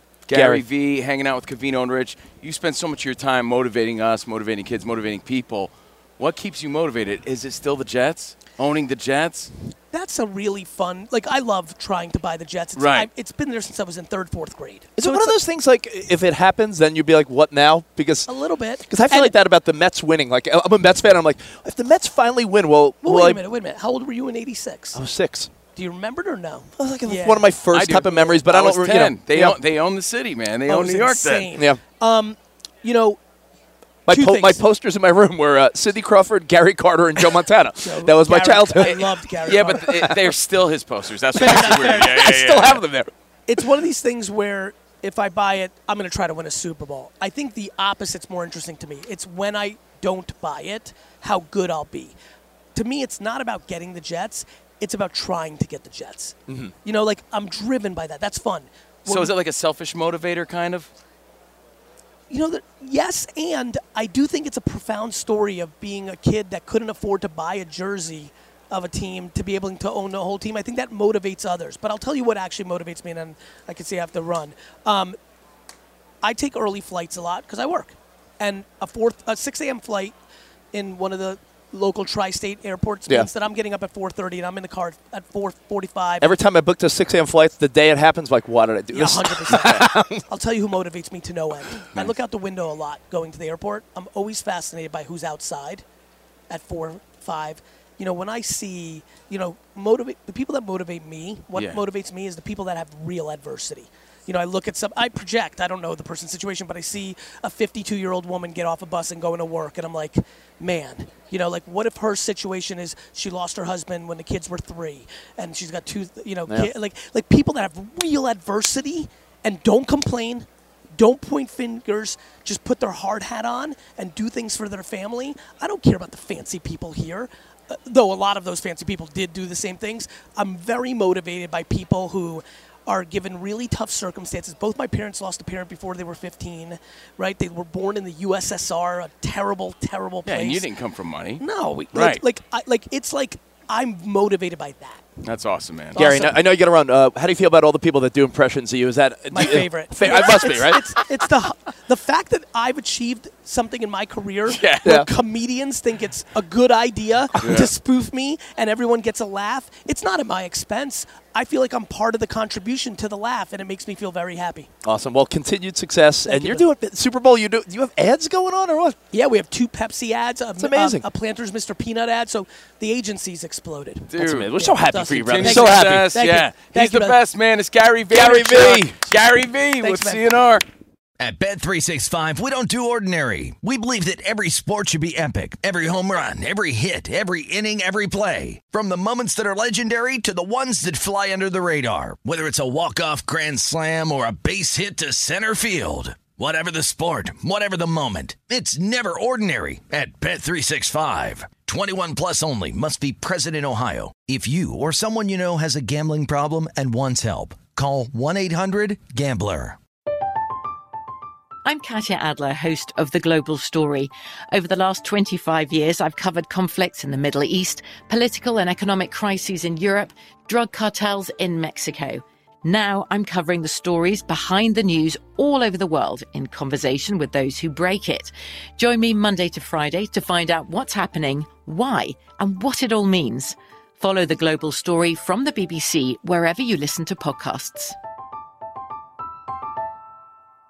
Gary Gary. V, hanging out with Covino and Rich. You spend so much of your time motivating us, motivating kids, motivating people. What keeps you motivated? Is it still the Jets? Owning the Jets? That's a really fun. Like I love trying to buy the Jets. It's, Right. I, it's been there since I was in third, fourth grade. Is So it one it's of those things like if it happens, then you'd be like, what now? Because a little bit? Because I feel And- like that about the Mets winning. Like I'm a Mets fan. I'm like, if the Mets finally win, well, Well, will wait I- a minute. Wait a minute. How old were you in '86? I was six. Do you remember it or no? That was like Yeah. one of my first do. type of memories, but I, was don't. 10. You know, they, yeah. own, they own the city, man. They Oh, own was New York insane. then. yeah. Um, you know, My, po- my posters in my room were uh, Sidney Crawford, Gary Carter, and Joe Montana. Joe- that was my Gary- I childhood. loved Gary. Yeah, Carter. but it, they're still his posters. That's what's weird. Yeah, yeah, I still yeah. have them there. it's one of these things where if I buy it, I'm going to try to win a Super Bowl. I think the opposite's more interesting to me. It's when I don't buy it, how good I'll be. To me, it's not about getting the Jets. It's about trying to get the Jets. Mm-hmm. You know, like I'm driven by that. That's fun. So is it like a selfish motivator, kind of? You know yes and i do think it's a profound story of being a kid that couldn't afford to buy a jersey of a team to be able to own the whole team. I think that motivates others but i'll tell you what actually motivates me and then i can see i have to run. Um, i take early flights a lot because i work. And a fourth a 6 a.m flight in one of the local tri-state airports Yeah. means that i'm getting up at 4.30 and i'm in the car at 4.45 Every time I booked a 6 a.m. flight, the day it happens, like, why did I do yeah, this? hundred percent. I'll tell you who motivates me to no end. I look out the window a lot going to the airport. I'm always fascinated by who's outside at four, five. You know, when I see, you know, motivate the people that motivate me. What Yeah. motivates me is the people that have real adversity. You know, I look at some, I project, I don't know the person's situation, but I see a 52 year old woman get off a bus and go into work, and I'm like, man, you know, like what if her situation is she lost her husband when the kids were three, and she's got two, you know, Yeah. like like people that have real adversity and don't complain, don't point fingers, just put their hard hat on and do things for their family. I don't care about the fancy people here. Uh, though a lot of those fancy people did do the same things, I'm very motivated by people who are given really tough circumstances. Both my parents lost a parent before they were 15, right? They were born in the USSR, a terrible, terrible Yeah, place. and you didn't come from money. No, we, Right. like, like, I, like it's like I'm motivated by that. That's awesome, man. Gary, Awesome. I know you get around. Uh, how do you feel about all the people that do impressions of you? Is that My uh, favorite. Fa- I must be right. It's, it's the the fact that I've achieved something in my career Yeah. where Yeah. comedians think it's a good idea to spoof me and everyone gets a laugh. It's not at my expense. I feel like I'm part of the contribution to the laugh, and it makes me feel very happy. Awesome. Well, continued success. and you. you're doing Super Bowl. You do. Do you have ads going on or what? Yeah, we have two Pepsi ads. A, amazing. A, a Planters Mr. Peanut ad. So the agency's exploded. That's Dude. amazing. We're so happy for Dustin, you, brother. Continue So happy. Thank yeah. Thank He's you, the brother. best, man. It's Gary V. Gary V. Gary V with man. CNR. At Bet365, we don't do ordinary. We believe that every sport should be epic. Every home run, every hit, every inning, every play. From the moments that are legendary to the ones that fly under the radar. Whether it's a walk-off grand slam or a base hit to center field. Whatever the sport, whatever the moment. It's never ordinary at Bet365. 21 plus only must be present in Ohio. If you or someone you know has a gambling problem and wants help, call 1-800-GAMBLER. I'm Katya Adler, host of The Global Story. Over the last 25 years, I've covered conflicts in the Middle East, political and economic crises in Europe, drug cartels in Mexico. Now I'm covering the stories behind the news all over the world in conversation with those who break it. Join me Monday to Friday to find out what's happening, why, and what it all means. Follow The Global Story from the BBC wherever you listen to podcasts.